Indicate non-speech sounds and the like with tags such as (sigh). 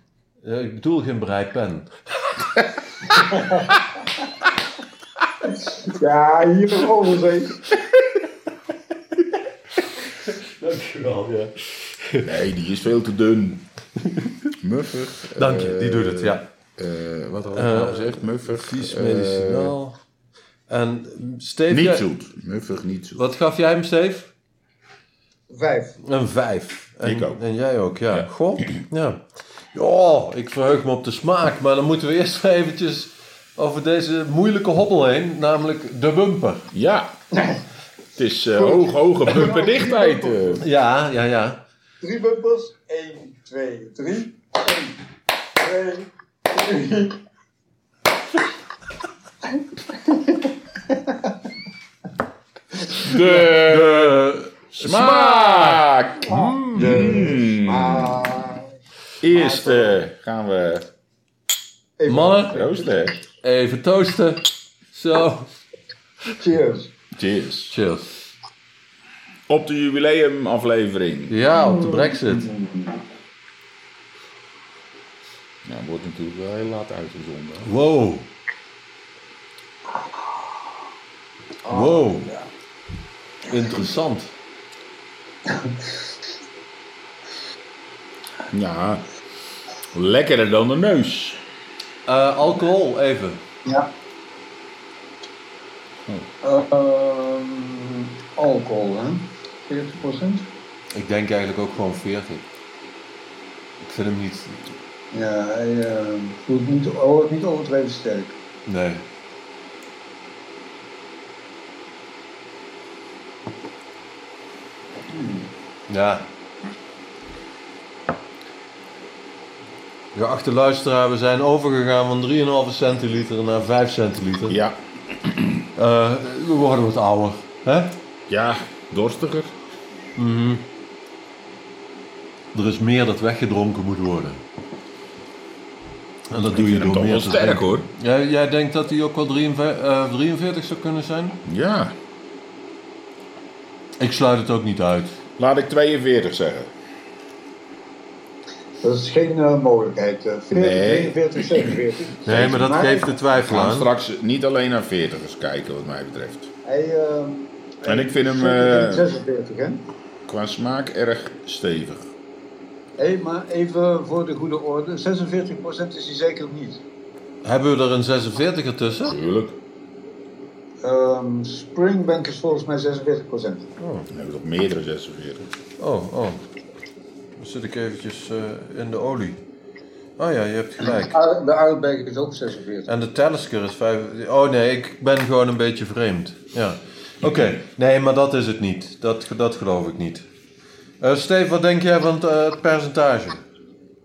Eh, ik bedoel geen breipen. Ja, hier nog overzees. Dankjewel, ja. (laughs) Nee, die is veel te dun. (laughs) Muffig. Dank je, eh, die doet het, ja. eh, wat had ik nou Eh, gezegd? Muffig. Vies eh, medicinaal. Nou, En mm, Steef, niet jij- zoet. Muffig, niet zoet. wat gaf jij hem, Steef? Vijf. Een 5. En, Ik ook. En jij ook, ja. Goh, ja. Ja, ik verheug me op de smaak, maar dan moeten we eerst (laughs) eventjes over deze moeilijke hobbel heen, namelijk de bumper. (coughs) Ja. Het is eh, hoog, hoge bumperdichtheid. eh. Ja, ja, ja. Drie bumpers. 1, 2, 3. 1, 2, 3. De smaak. Hmm. Maar Eerst eh, gaan we even. Mannen, roosten. even toosten. Zo. Cheers. Cheers. Cheers. Op de jubileumaflevering. Ja, op de brexit. Ja, Nou, wordt natuurlijk wel heel laat uitgezonden. Wow. Wow. Interessant. Ja, lekkerder dan de neus. Eh, alcohol, even. Ja. Ehm, alcohol, hè? 40%? Ik denk eigenlijk ook gewoon 40. Ik vind hem niet... Ja, hij eh, voelt niet, oh, niet overdreven sterk. Nee. Ja. Geachte luisteraar, we zijn overgegaan van 3,5 centiliter naar 5 centiliter. Ja, Eh, we worden wat ouder. Hè? ja, dorstiger. Er is meer dat weggedronken moet worden. En dat doe vind je hem door toch meer wel te sterk, drinken. hoor. Jij, jij denkt dat hij ook wel 43, eh, 43 zou kunnen zijn? Ja. Ik sluit het ook niet uit. Laat ik 42 zeggen. Dat is geen eh, mogelijkheid. eh, 40, Nee. 43, 47. Nee, maar dat geeft de We twijfel gaan aan. straks niet alleen naar 40ers kijken, wat mij betreft. Hij, eh, En ik vind hem eh, 46, hè? qua smaak erg stevig. Hé, maar even voor de goede orde. 46% is hij zeker niet. Hebben we er een 46 er tussen? Tuurlijk. Ehm Springbank is volgens mij 46%. Dan hebben we nog meerdere 46. Oh, oh. Dan zit ik eventjes eh, in de olie. Oh ja, je hebt gelijk. Ah, De Outback is ook 46. En de Talisker is 5. Oh nee, ik ben gewoon een beetje vreemd. Ja. Oké, nee, maar dat is het niet. Dat, dat geloof ik niet. Eh Steve, wat denk jij van het eh, percentage?